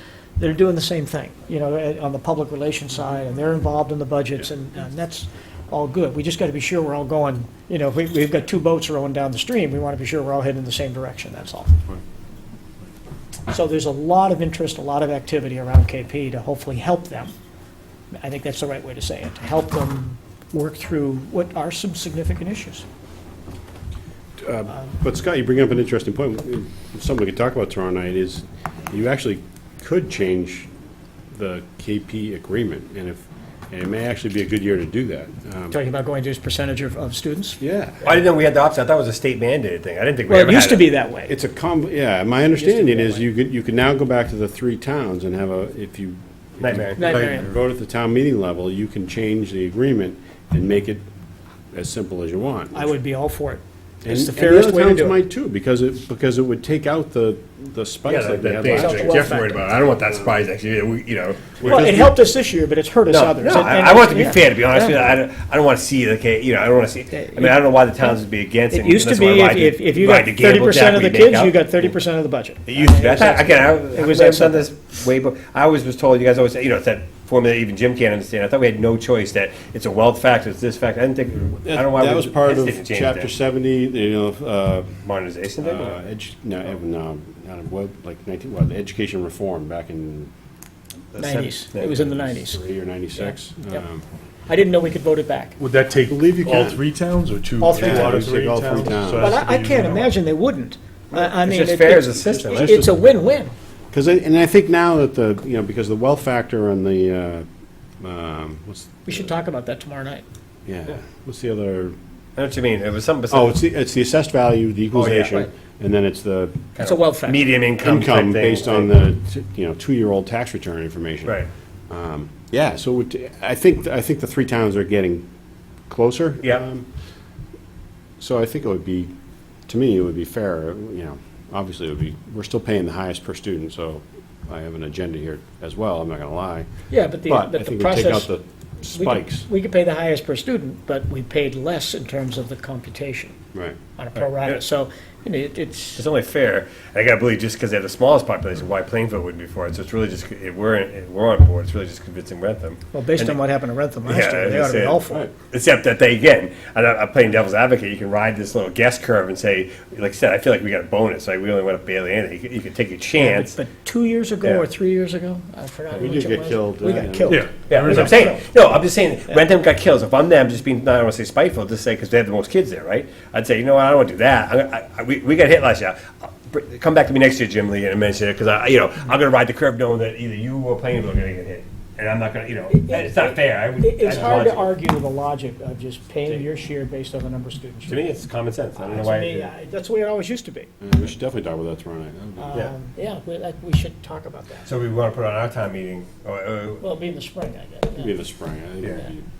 that are doing the same thing, you know, eh, on the public relations side, and they're involved in the budgets, and and that's all good. We just got to be sure we're all going, you know, if we- we've got two boats rowing down the stream, we want to be sure we're all heading in the same direction, that's all. So there's a lot of interest, a lot of activity around KP to hopefully help them. I think that's the right way to say it, to help them work through what are some significant issues. But Scott, you bring up an interesting point, something we could talk about tomorrow night, is you actually could change the KP agreement, and if, and it may actually be a good year to do that. Um, Talking about going to his percentage of, of students? Yeah, I didn't know we had the option. I thought it was a state mandated thing. I didn't think we Well, ever it had used to be that way. it's a com, yeah, my understanding is you could, you could now go back to the three towns and have a, if you. if you Nightmare. Nightmare. Vote at the town meeting level, you can change the agreement and make it as simple as you want. I would be all for it. And It's the and other fairest way to towns do it. might too, because it, because it would take out the, the Yeah, spikes that, like we that had thing. last Well, year. Jeff well, worried about. it. I don't want that surprise next year. We, you know, we- Well, it helped us this year, but it's hurt us no, others. no. And- I, and- I want it to be yeah. fair. To be honest, with you, Yeah. I don't. I don't want to see the case. You know, I don't want to see. I mean, I don't know why the towns would be against It used to be, if, if- if you got thirty percent of the kids, you got thirty percent of the budget. It used to be. I thought, again, I, It it was was I've done this way, but I always was told, you guys always say, you know, it's that formula that even Jim can't understand. I thought we had no choice, that it's a wealth factor, it's this factor. I didn't think, I don't know why. That we- was part Hence of didn't change chapter that. seventy, you know, uh, Modernization uh, thing? or- edu, no, eh, no, not, in what, like nineteen, what, education reform back in Nineties. It was in the nineties. three or ninety-six. um, Yeah. Yep. I didn't know we could vote it back. Would that take Believe you all can. three towns or two? All three Two towns. out of Take all three towns. So it But has to I, I be can't uniform. imagine they wouldn't. I, I mean. just it- fair it- as a system. it- It's a win-win. Cause, I- and I think now that the, you know, because the wealth factor on the, uh, um, what's, We should talk about that tomorrow night. yeah, what's the other? I know what you mean, it was something Oh, besides it's the, it's the assessed value, Oh, the right. equalization, and then it's the It's a wealth factor. medium income type income thing. based on the, t- you know, two-year-old tax return information. Right, Yeah, so it- I think, I think the three towns are getting closer. yeah, Um, So I think it would be, to me, it would be fair, you know, obviously it would be, we're still paying the highest per student, so I have an agenda here as well, I'm not gonna lie. Yeah, but the, But I but the think we take out process. the we could- spikes. We could pay the highest per student, but we paid less in terms of the computation Right. on a pro rata. Yeah. So, you know, it- it's. it's only fair, I gotta believe just because they have the smallest population, why Plainfield wouldn't be for it, so it's really just, if we're, if we're on board, it's really just convincing Rentham. Well, based And- on what happened to Rentham Yeah, last year, they as I ought to be said, all for Right. it. Except that they, again, and I- I'm playing devil's advocate, you can ride this little guess curve and say, like I said, I feel like we got a bonus, like we only went up barely anything, you could, you could take a chance. But two years ago or Yeah. three years ago, I forgot We which did it get was. killed, We uh, got yeah. killed. Yeah. Yeah, that's what I'm saying. No, I'm just saying, Rentham got killed. So if I'm them, just being, I don't want to say spiteful, just say, because they have the most kids there, right? I'd say, you know what, I don't want to do that. I, I- I, we, we got hit last year. Uh, br- Come back to me next year, Jim Lee, and mention it, because I, you know, I'm going to ride the curve knowing that either you or Plainville are going to get hit. And I'm not going to, you know, it's not fair. I would- It- I It's just hard want to argue the logic of just paying your share based on the number of students. To you me, it's common sense. I don't know have. why. Uh, To I me, did Mm. it. I- That's the way it always used to be. Yeah, We should definitely talk about that tomorrow night. That would be- Yeah. Um, Yeah, we, like, we should talk about that. So we want to put on our time meeting, or, or, Well, it'll be in the spring, I guess. yeah. Be the spring, I think. it'd Yeah. be-